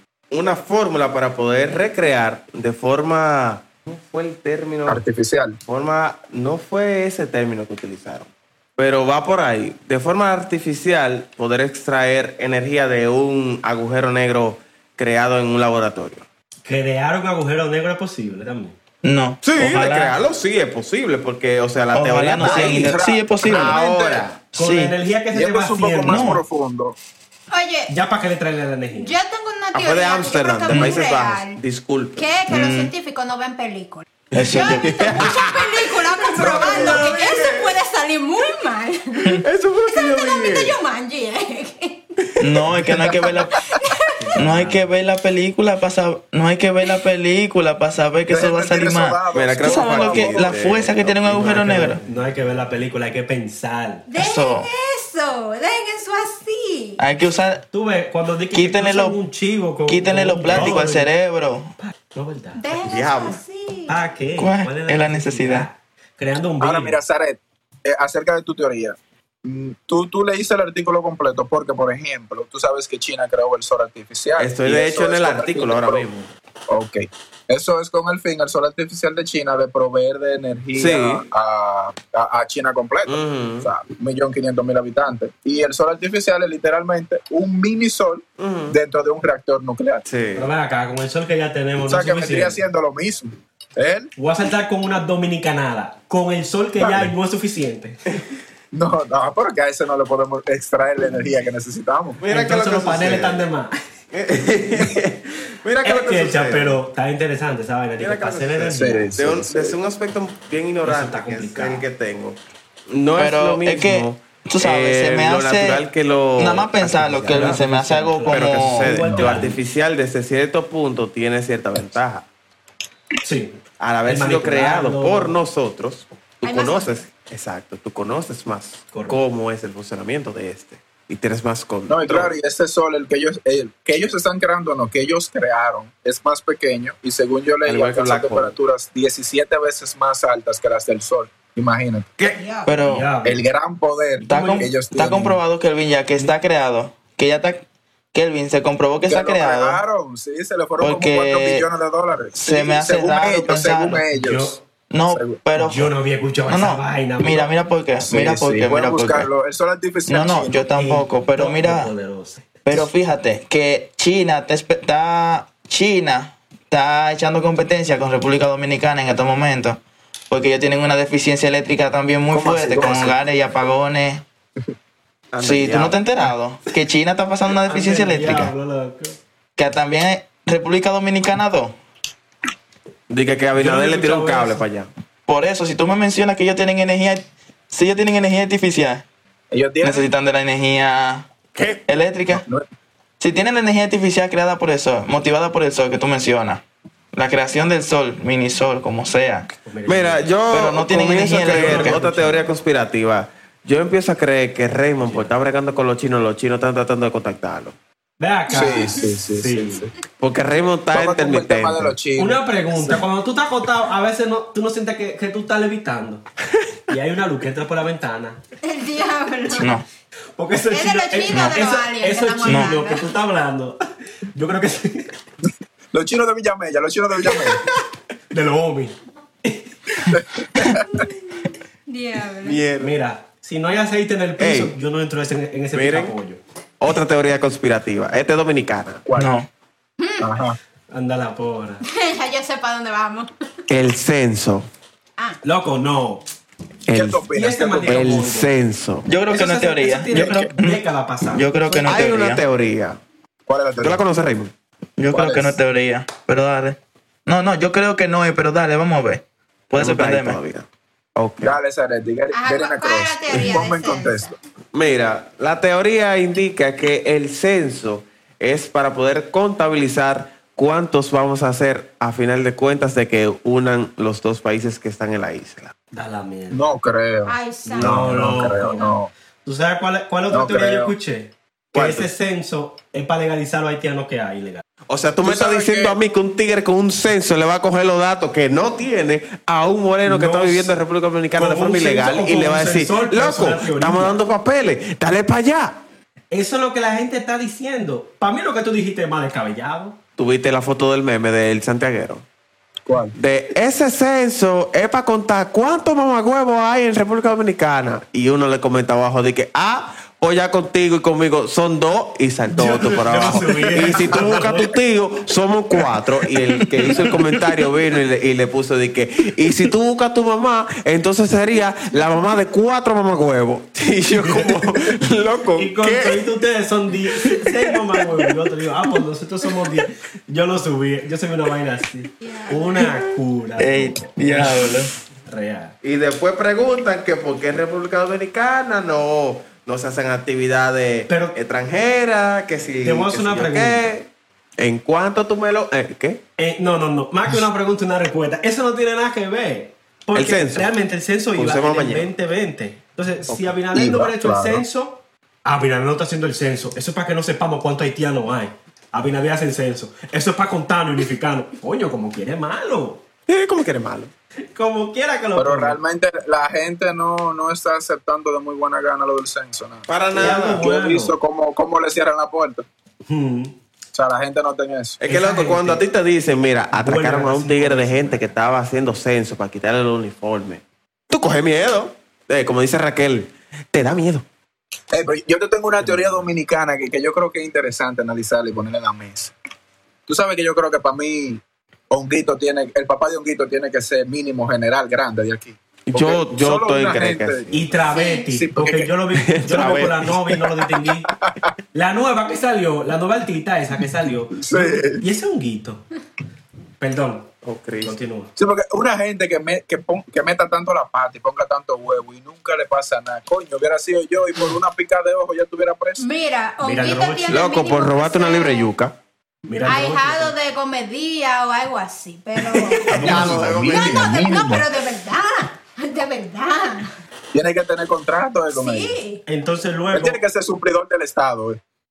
una fórmula para poder recrear de forma, ¿cómo fue el término? Artificial. forma, no fue ese término que utilizaron, pero va por ahí. De forma artificial, poder extraer energía de un agujero negro creado en un laboratorio. Crear un agujero negro es posible también. No. Sí, de ojalá- crearlo sí es posible, porque, o sea, la Ojalá teoría no está sea ahí. inter- Sí, es posible. Ahora, Con Sí. la energía que se Yendo lleva es un poco haciendo. más No. profundo. Oye, Ya para que le traigan la energía. yo tengo una Ah, teoría. fue de que yo Ámsterdam, creo de que es muy Países real. Bajos. mm. Disculpe. ¿Qué? Que los científicos no ven películas. Yo Eso he yo- visto muchas películas comprobando que eso puede salir muy mal. Eso fue lo Esa que gente no ha yo visto dije. Yumanji, ¿eh? No, es que no hay que ver la. No hay que ver la película para saber. No hay que ver la película para saber que eso va a salir mal. Mira, ¿Tú creo sabes lo que, la fuerza que tiene un agujero No hay que negro? ver- No hay que ver la película, hay que pensar. Dejen Eso. eso. dejen eso así. Ah, Hay que usar. Tú ves, cuando dije Quítenle que usan los- un chivo con- Quítenle con los un plásticos al globo. cerebro. No, ¿verdad? Dejen Diablo. Ah. eso así. ¿Para qué? ¿Cuál es la necesidad? Creando un virus. Ahora mira, Zaret, eh, acerca de tu teoría. Mm, Tú, tú leíste el artículo completo porque, por ejemplo, tú sabes que China creó el sol artificial. Estoy y de eso hecho en es el con artículo fin ahora de pro- mismo. Ok. Eso es con el fin, el sol artificial de China, de proveer de energía Sí. a, a- a China completa. Ujú. O sea, 1.500.000 habitantes. Y el sol artificial es literalmente un mini sol Ujú. dentro de un reactor nuclear. Sí. Pero ven acá, con el sol que ya tenemos, O sea, no es que suficiente. vendría haciendo lo mismo. Él, Voy a saltar con una dominicanada. Con el sol que ya Dale. hay no es suficiente. no, no, porque a ese no le podemos extraer la energía que necesitamos. Mira que lo Entonces que los paneles están de sucede. más. Mira que Es lo que sucede. que Este, pero está interesante, ¿sabes? Dani? Mira Que que lo pasé de que Sí, energía. sí, de un, sí. desde un aspecto bien Eso ignorante está que es complicado. el que tengo. No es lo Pero mismo. es que. Tú sabes, se eh, me lo hace. natural que lo Nada más pensarlo, que artificial. se me hace algo Pero que como. sucede, Igual lo tal. artificial desde cierto punto tiene cierta ventaja. Sí. Al haber El sido creado manipularlo. por nosotros, tú Hay más- conoces, exacto, tú conoces más Correcto. cómo es el funcionamiento de este y tienes más control. No, y claro, y este sol, el que ellos, el que ellos están creando, no, que ellos crearon, es más pequeño y según yo Al leí, igual que alcanza Black Hole. temperaturas 17 veces más altas que las del sol. Imagínate, Pero. Ya. el gran poder Ah. Está, com- que ellos está tienen. comprobado, Kelvin, ya que está creado. Que ya está. Kelvin se comprobó que Que se ha lo creado. crearon, sí, se le fueron Porque como 4 millones de dólares. se Sí, me hace según raro ellos, pensarlo. según ellos. No, Seguro. pero. Yo no había escuchado no, esa no. vaina. Mira, mira por qué. Sí, mira por sí, qué. pueden Mira por qué. buscarlo. El sol No, artificial. no, chino. yo Eh, tampoco. Pero mira, pero fíjate que China está espe- está. China está echando competencia con República Dominicana en estos momentos. Porque ellos tienen una deficiencia eléctrica también muy ¿Cómo así? fuerte, ¿Cómo con así? hogares y apagones. Anda, Sí, tú diablo. no te has enterado que China está pasando una deficiencia eléctrica. Que también República Dominicana 2. Dije que Yo Abinader no he le tiró un escuchado cable eso. para allá. Por eso, si tú me mencionas que ellos tienen energía, si ellos tienen energía artificial, Ellos tienen. necesitan de la energía ¿Qué? eléctrica. no- Si tienen la energía artificial creada por el sol, motivada por el sol que tú mencionas, la creación del sol, mini sol, como sea. Mira, yo Pero no tienen comienzo a energía creer eléctrica. otra teoría conspirativa. Yo empiezo a creer que Raymond, por estar bregando con los chinos, los chinos están tratando de contactarlo. Ve acá. Sí, sí, sí, sí, sí. Porque Raymond está Vamos con el tema de los intermitente. chinos. Una pregunta, cuando tú estás acostado, a veces no, tú no sientes que, que tú estás levitando. Y hay una luz que entra por la ventana. El diablo. No. Porque eso ¿Es de los chinos o de los aliens que estamos chino hablando? que tú estás hablando. Yo creo que sí. Los chinos de Villamella, los chinos de Villamella. De los homies. Diablo. Mierda. Mira, Si no hay aceite en el piso, Ey. yo no entro ese- en ese Miren. picapollo. Otra teoría conspirativa. Esta es dominicana. ¿Cuál? No. Ajá. Anda la porra. ya yo sé para dónde vamos. El censo. Ah, Loco, no. ¿Qué El, tú Y opinas? este ¿Qué tú maldito- opinas? el censo. Yo creo Eso que no es se- eso teoría. tiene Yo creo, décadas pasando. yo creo que no es Hay una teoría. teoría. ¿Cuál es la ¿Tú la teoría? conoces, Raymond? Yo ¿Cuál creo que no es? es teoría. Pero dale. No, no, yo creo que no es, pero dale, vamos a ver. Puede No está ahí sorprenderme. todavía. Ok. Dale, Zaretti, get, Ajá, get in ¿cuál- the cuál es la cross. teoría Ponme de en Censo? contexto. Mira, la teoría indica que el censo es para poder contabilizar cuántos vamos a hacer a final de cuentas de que unan los dos países que están en la isla. Da la mierda. No creo. ay, Sam. No, no, No, creo, no. no. ¿Tú sabes cuál, cuál otra No teoría creo. yo escuché? Que ¿Cuál? ese censo es para legalizar a los haitianos que hay ilegal. O sea, tú, Tú me estás sabes diciendo a que- mí que un tigre con un censo le va a coger los datos que no tiene a un moreno que No está viviendo sé. en República Dominicana de Con un forma censo ilegal o y con le va a un decir, sensor, pero eso loco, es la teoría". estamos dando papeles, dale para allá. Eso es lo que la gente está diciendo. Para mí lo que tú dijiste es más descabellado. Tuviste la foto del meme del santiaguero. ¿Cuál? De ese censo es para contar cuántos mamagüevos hay en República Dominicana. Y uno le comenta abajo de que, ah, pues ya contigo y conmigo son dos y saltó otro por abajo. yo subí Y eso. si tú buscas a tu tío, somos cuatro. Y el que hizo el comentario vino y le, y le puso de que, y si tú buscas a tu mamá, entonces sería la mamá de cuatro mamagüevos. Y yo como, loco, Y con ¿qué? todito ustedes son 10. Seis mamás, güey. El otro digo, ah, pues nosotros somos 10. Yo lo subí. Yo subí una vaina así. Una cura. Ey, loco. diablo. Real. Y después preguntan que por qué en República Dominicana no, no se hacen actividades Pero- extranjeras, que si... Te voy a que hacer si una yo pregunta. qué. ¿En cuánto tú me lo...? eh, ¿Qué? Eh, no, no, no. Más que una pregunta, una respuesta. Eso no tiene nada que ver. Porque El censo. realmente el censo iba en Pulsemos el mañana. 2020. Entonces, si Abinader no Iba, hubiera hecho claro. el censo, Abinader no está haciendo el censo. Eso es para que no sepamos cuántos haitianos hay. Abinader hace el censo. Eso es para contarnos, unificarnos. Coño, como quiere malo. Eh, ¿Cómo que eres malo? Como quiera que lo Pero ponga. realmente la gente no, no está aceptando de muy buena gana lo del censo. nada. Para Y algo nada. Yo he Bueno. visto cómo, cómo le cierran la puerta. O Hmm. sea, la gente no tiene eso. Es que Esa loco, gente- cuando a ti te dicen, mira, atracaron Vuelve a a las un tigre de gente que estaba haciendo censo para quitarle el uniforme. Tú coges miedo. Eh, como dice Raquel, te da miedo. Eh, pero yo te tengo una teoría dominicana que, que yo creo que es interesante analizarla y ponerla en la mesa. Tú sabes que yo creo que para mí, Honguito tiene, el papá de Honguito tiene que ser mínimo general grande de aquí. Porque Yo- yo solo estoy una creo que gente- sí. Y Travetti, Sí, sí, porque- porque, yo lo vi, yo lo vi Travetti. con la novia y no lo distinguí. La nueva que salió, la nueva altita esa que salió. Sí. Y ese honguito. Perdón, Oh, Cristo. continúa. Sí, porque una gente que, me- que, pon- que meta tanto la pata y ponga tanto huevo y nunca le pasa nada. Coño, hubiera sido yo y por una pica de ojo ya estuviera preso. Mira, Mira, Honguito loco, tiene Loco, mínimo por que robarte una ser libre yuca. Mira, pues. yo- Ahijado de comedia o algo así, pero. Ya, no, no, no, de- no, pero de verdad. De verdad. Tiene que tener contrato de comedia. Sí. Entonces Él luego, tiene que ser suplidor del Estado. eh.